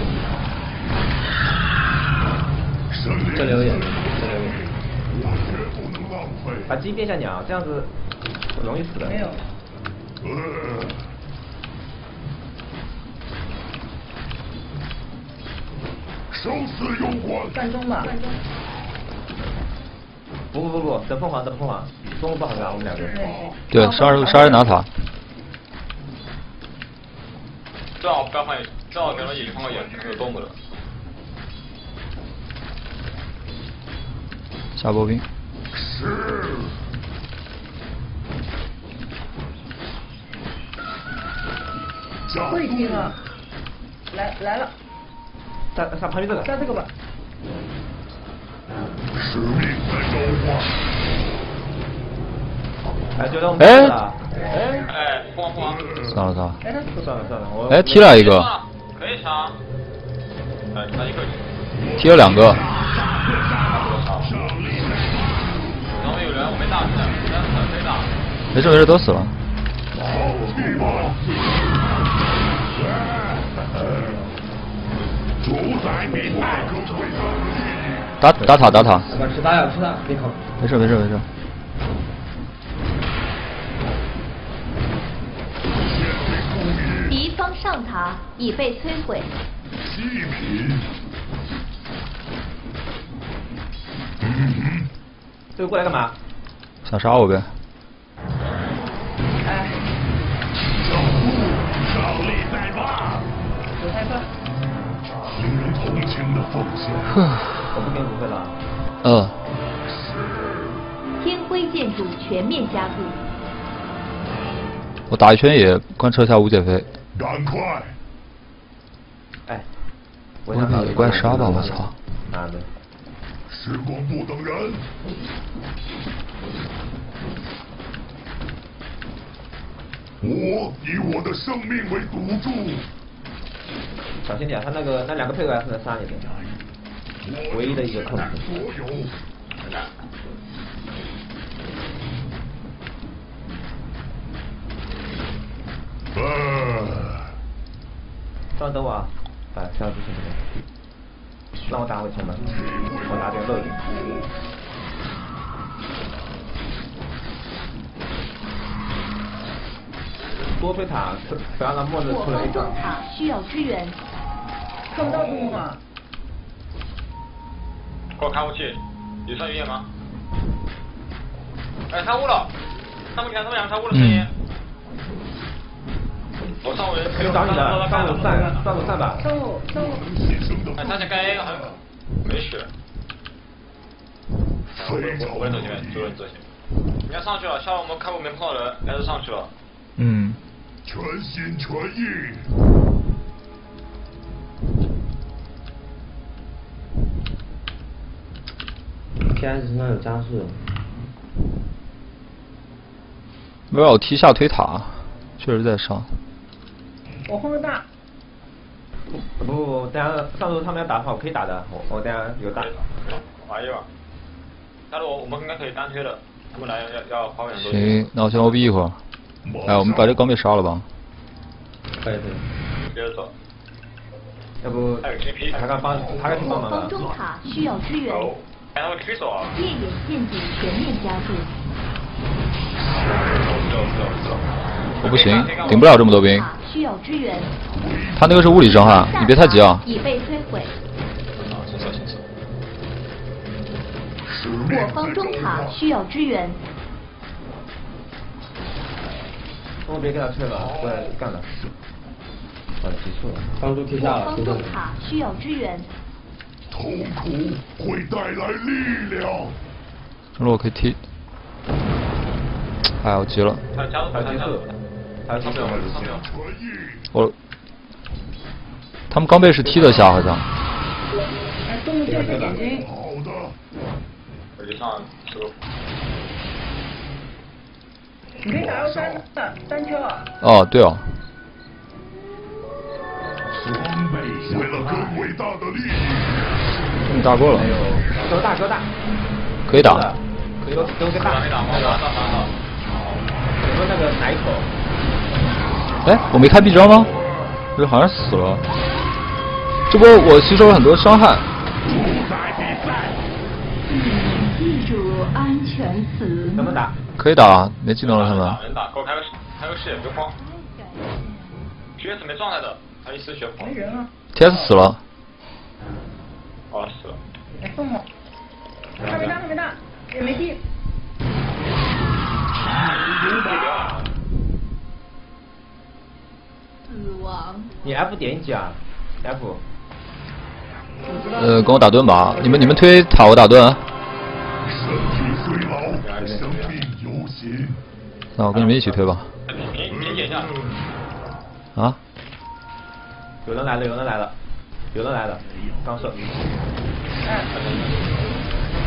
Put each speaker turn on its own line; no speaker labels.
这留言，
这留言。我绝不能浪费。
把鸡变下鸟，这样子容易死的。
没有。
呃。生死攸关。
半钟吧。
不不不不，等凤凰，等凤凰，中路不好干，我们两个。
对，十二十二拿塔。
正好不要换，正好给了野放个眼，没有动的了。
下波兵。
是。
会听啊！来来了。
杀杀旁边这个。
杀这个吧。
使命在召唤。
哎，就让我们
哎
哎。
算了算了。
哎，
他算了算了，我。
哎，踢了一个。
可以抢。哎，那一个。
踢了两个。
然后有人，我没打死，但是没打。
没事没事，都死了。
主宰比赛。
打打塔打塔。
我吃吃他，别口。
没事没事没事。
敌方上塔已被摧毁。
祭品。
这个过来干嘛？
想杀我呗。
哎。
上路，上力在望。
有害怕。
情的奉献。
我不给你会了。
呃。
天辉建筑全面加固。
我打一圈也贯彻一下无解飞。
赶快！
哎，
我想野怪杀吧，我操！
妈的！
时光不等人。我以我的生命为赌注。
小心点，他那个那两个配合还是能杀你的，唯一的一个控制。
所有。呃。
稍等我啊，哎，下次行不行，让我打回城门，我打点漏多菲塔，不要让末日出来一个。
塔需要支援。
看不到中吗？
给我看武器，有上有眼吗？哎，上雾了，他们看他们两个上雾的声音。我上午
可以找你的，上午散，上午散吧。
上午上午。
哎，他想干 A 还没血。我我走前面，主任走前面。你要上去了，下午我们开过没碰到人，还是上去了。
嗯。
全心全意。
PS 身上有加速的。
没有踢下推塔，确实在上。
我后面大。
不不不，等下上周他们要打的话，我可以打的，我我等下有大。
哎呀，但是我我们应该可以单推的，他们来要要花很多。
行，那我先 OB 一会儿。哎，我们把这钢被杀了吧。
可以可以。
接着走。
要不他刚帮他刚去帮
我
忙了。
方中塔需要支援，
哎，他会推手啊！
夜眼剑组全面加注。
我不行，顶不了这么多兵。
需要支援，
他那个是物理伤害，你别太急啊。
已被摧毁。我方中塔需要支援，
我别给他退了，过来干了。啊，结束了。
帮助踢下了，
我方塔需要支援，
痛苦会带来力量。
如果可以踢，哎，我急了，
他加入，他加入，
他是
上不了，上不了。
传译，
我他们刚被是踢得下，好像。
哎，动物就是眼睛，
好的，
我就上这个。
你可以打到单单单挑啊。
哦，对哦，
为了。更伟大。的利益。
你打过了
还，有给我打给我打，
可以打。
可以给我给我个打，
没打，没打，打打打。
给我那个奶口。
哎，我没开臂招吗？这好像死了。这波我吸收了很多伤害。
安全词。
能不能打？
可以打啊，没技能了他们。
能打，给我开个开个视野，别慌。血是没状态的，他一丝血跑。
没人啊
，TS 死了，
哦，死了。
来送我。他没大，他没大，也没地。
死亡。
你 F 点一下，F。
呃，跟我打盾吧，你们你们推塔，我打盾。
身
那我跟你们一起推吧。
你你点一下。
啊？
有人来了，有人来了，有人来了，刚射。
哎，